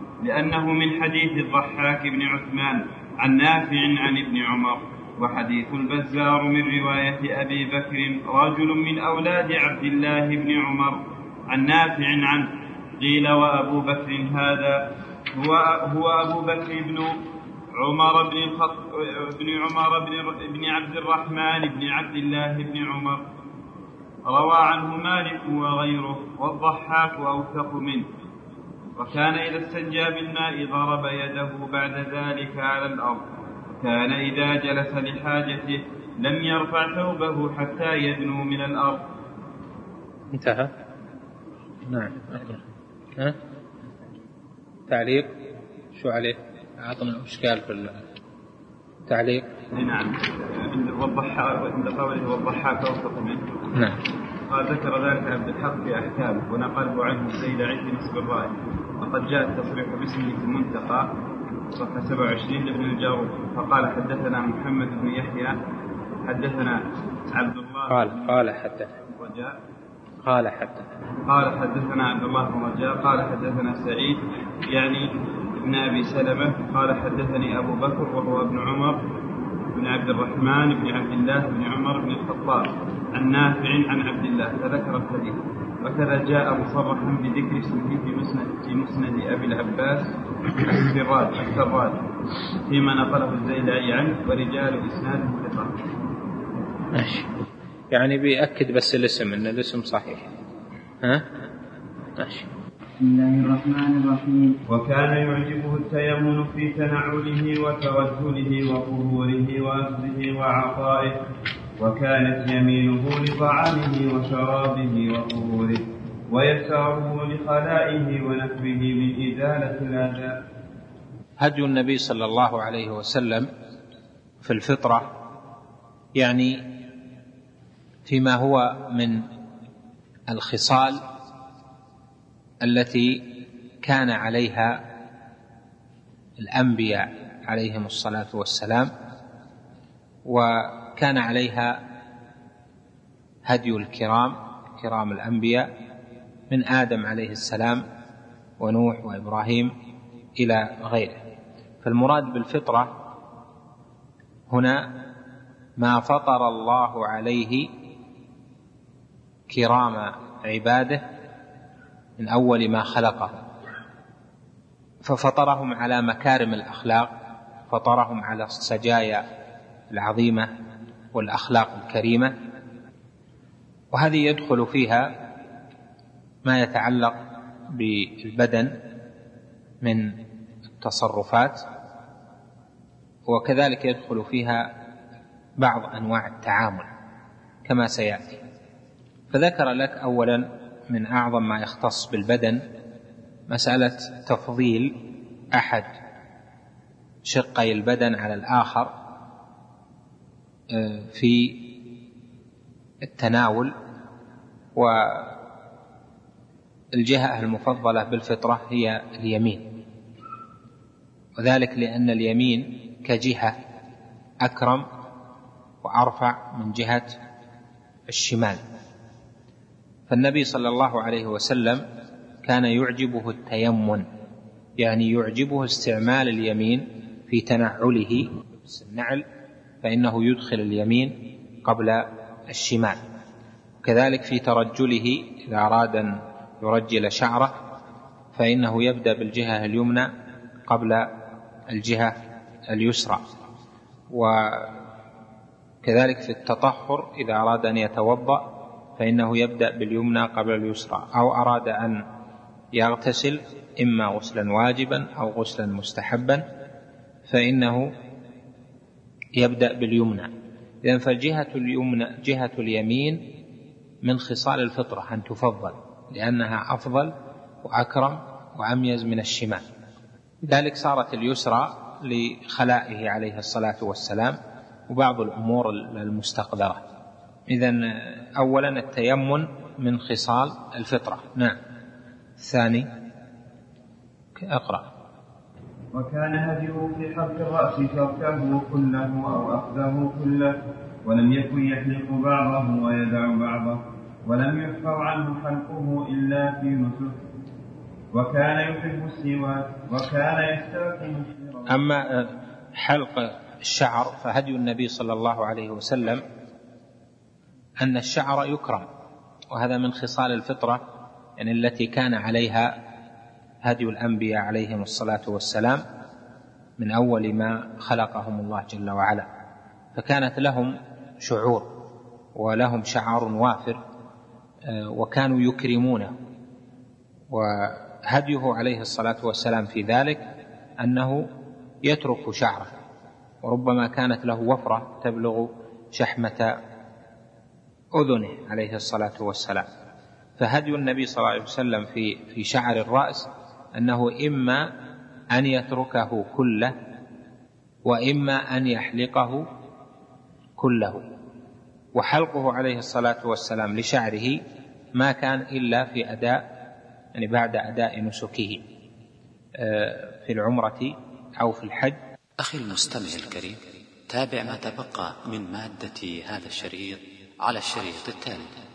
لأنه من حديث الضحاك بن عثمان عن نافع عن ابن عمر وحديث البزار من رواية أبي بكر رجل من أولاد عبد الله بن عمر عن نافع عنه. قيل وأبو بكر هذا هو هو أبو بكر بن عمر بن الخط بن عمر بن, بن عبد الرحمن بن عبد الله بن عمر. روى عنه مالك وغيره والضحاك أوثق منه. وكان إذا استنجى بالماء ضرب يده بعد ذلك على الأرض. كان إذا جلس لحاجته لم يرفع ثوبه حتى يدنو من الأرض. انتهى. نعم ها؟ تعليق؟ شو عليه؟ أعطنا إشكال في التعليق. نعم. عند والضحاك عند قوله والضحاك أوسط منه. نعم. قال ذكر ذلك عبد الحق في أحكامه ونقله عنه سيد عيد نصب الرائي وقد جاء التصريح باسمه في المنتقى صفحة 27 لابن الجارود فقال حدثنا محمد بن يحيى حدثنا عبد الله قال قال حدثنا رجاء قال حدثنا قال حدثنا عبد الله بن رجاء قال حدثنا سعيد. يعني ابن أبي سلمة قال حدثني أبو بكر وهو ابن عمر بن عبد الرحمن بن عبد الله بن عمر بن الخطاب عن نافع عن عبد الله فذكر الحديث. وكذا جاء مصرحا بذكر اسمه في مسند في مسند أبي العباس السراج السراج فيما نقله الزيلعي عنه ورجال إسناده ثقات. ماشي. يعني بيأكد بس الاسم إن الاسم صحيح. ها؟ ماشي. بسم الله الرحمن الرحيم. وكان يعجبه التيمم في تنعله وتوسله وقبوله وأخذه وعطائه وكانت يمينه لطعامه وشرابه وقبوله ويساره لخلائه ونحوه من إزالة الأذى. هدي النبي صلى الله عليه وسلم في الفطرة يعني فيما هو من الخصال التي كان عليها الأنبياء عليهم الصلاة والسلام وكان عليها هدي الكرام كرام الأنبياء من آدم عليه السلام ونوح وإبراهيم إلى غيره. فالمراد بالفطرة هنا ما فطر الله عليه كرام عباده من اول ما خلقه ففطرهم على مكارم الأخلاق فطرهم على السجايا العظيمة والأخلاق الكريمة. وهذه يدخل فيها ما يتعلق بالبدن من التصرفات وكذلك يدخل فيها بعض أنواع التعامل كما سيأتي. فذكر لك اولا من أعظم ما يختص بالبدن مسألة تفضيل أحد شقي البدن على الآخر آه، في التناول والجهة المفضلة بالفطرة هي اليمين. وذلك لأن اليمين كجهة أكرم وأرفع من جهة الشمال. فالنبي صلى الله عليه وسلم كان يعجبه التيمن يعني يعجبه استعمال اليمين في تنعله النعل فإنه يدخل اليمين قبل الشمال. كذلك في ترجله إذا أراد أن يرجل شعره فإنه يبدأ بالجهة اليمنى قبل الجهة اليسرى. وكذلك في التطهر إذا أراد أن يتوضأ فإنه يبدأ باليمنى قبل اليسرى أو أراد أن يغتسل إما غسلا واجبا أو غسلا مستحبا فإنه يبدأ باليمنى. إذا فالجهة اليمنى جهة اليمين من خصال الفطرة أن تفضل لأنها أفضل وأكرم وأميز من الشمال. لذلك صارت اليسرى لخلائه عليه الصلاة والسلام وبعض الأمور المستقدرة إذا أولا التيمن من خصال الفطرة. نعم. الثاني أقرأ. وكان هديه في حلق الرأس تركه كله أو أخذه كله ولم يكن يحلق بعضه ويدع بعضه ولم يحفظ عنه حلقه إلا في نسك وكان يحب السواك وكان يستاكن أما حلق الشعر فهدي النبي صلى الله عليه وسلم أن الشعر يكرم وهذا من خصال الفطرة يعني التي كان عليها هدي الأنبياء عليهم الصلاة والسلام من أول ما خلقهم الله جل وعلا. فكانت لهم شعور ولهم شعار وافر آه، وكانوا يكرمونه. وهديه عليه الصلاة والسلام في ذلك أنه يترك شعره وربما كانت له وفرة تبلغ شحمة أذنه عليه الصلاة والسلام. فهدي النبي صلى الله عليه وسلم في في شعر الرأس أنه إما أن يتركه كله وإما أن يحلقه كله. وحلقه عليه الصلاة والسلام لشعره ما كان إلا في أداء يعني بعد أداء نسكه آه، في العمرة أو في الحج. أخي المستمع الكريم تابع ما تبقى من مادة هذا الشريط. على الشريط التالي.